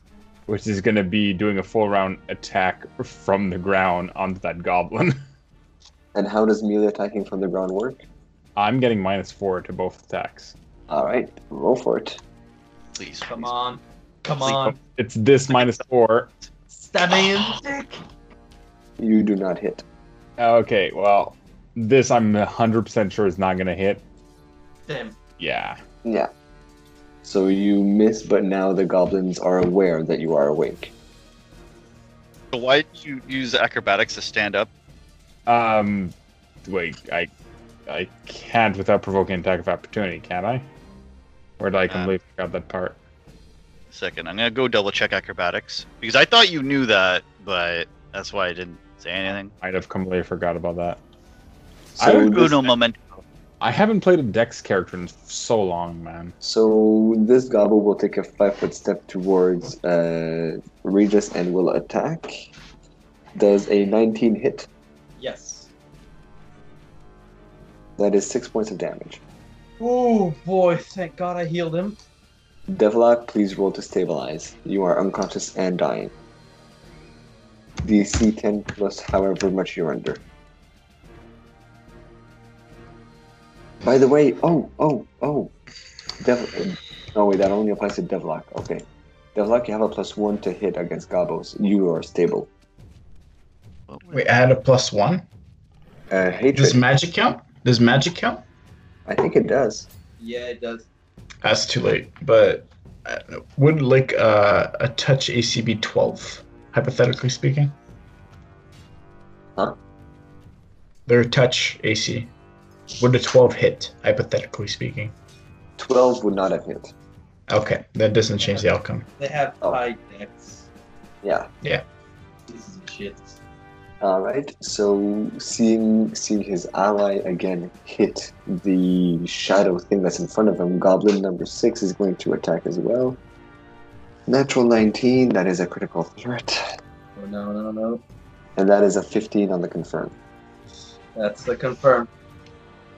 which is going to be doing a full round attack from the ground onto that goblin. And how does melee attacking from the ground work? I'm getting minus four to both attacks. All right, roll for it. Please, Come on. Come on. It's this minus four. Stab me in the dick. You do not hit. Okay, well, this I'm 100% sure is not going to hit. Damn. Yeah. Yeah. So you miss, but now the goblins are aware that you are awake. So why did you use acrobatics to stand up? Um, wait, I I can't without provoking an attack of opportunity, can I? Where did I completely forgot that part? Second, I'm gonna go double check acrobatics because I thought you knew that, but that's why I didn't say anything. I'd have completely forgot about that. I So would this, Uno moment. I haven't played a Dex character in so long, man. so this goblin will take a five foot step towards uh, Regis and will attack. Does a 19 hit? Yes. That is six points of damage. Oh boy, thank God I healed him. Devlock, please roll to stabilize. You are unconscious and dying. DC 10 plus however much you're under. By the way, oh, oh, oh. Dev- oh, wait, that only applies to Devlock. Okay. Devlock, you have a plus one to hit against Gobos. You are stable. Wait, I had a plus one. Uh, Does hatred. magic count? Does magic count? I think it does. Yeah, it does. That's too late. But uh, would like uh, a touch ACB 12, hypothetically speaking? Huh? Their touch AC. Would a 12 hit, hypothetically speaking? 12 would not have hit. Okay, that doesn't change the outcome. They have Oh. high decks. Yeah. This is shit. All right. So seeing seeing his ally again hit the shadow thing that's in front of him, Goblin number six is going to attack as well. Natural 19, that is a critical threat. Oh no, no, no. And that is a 15 on the confirm. That's the confirm.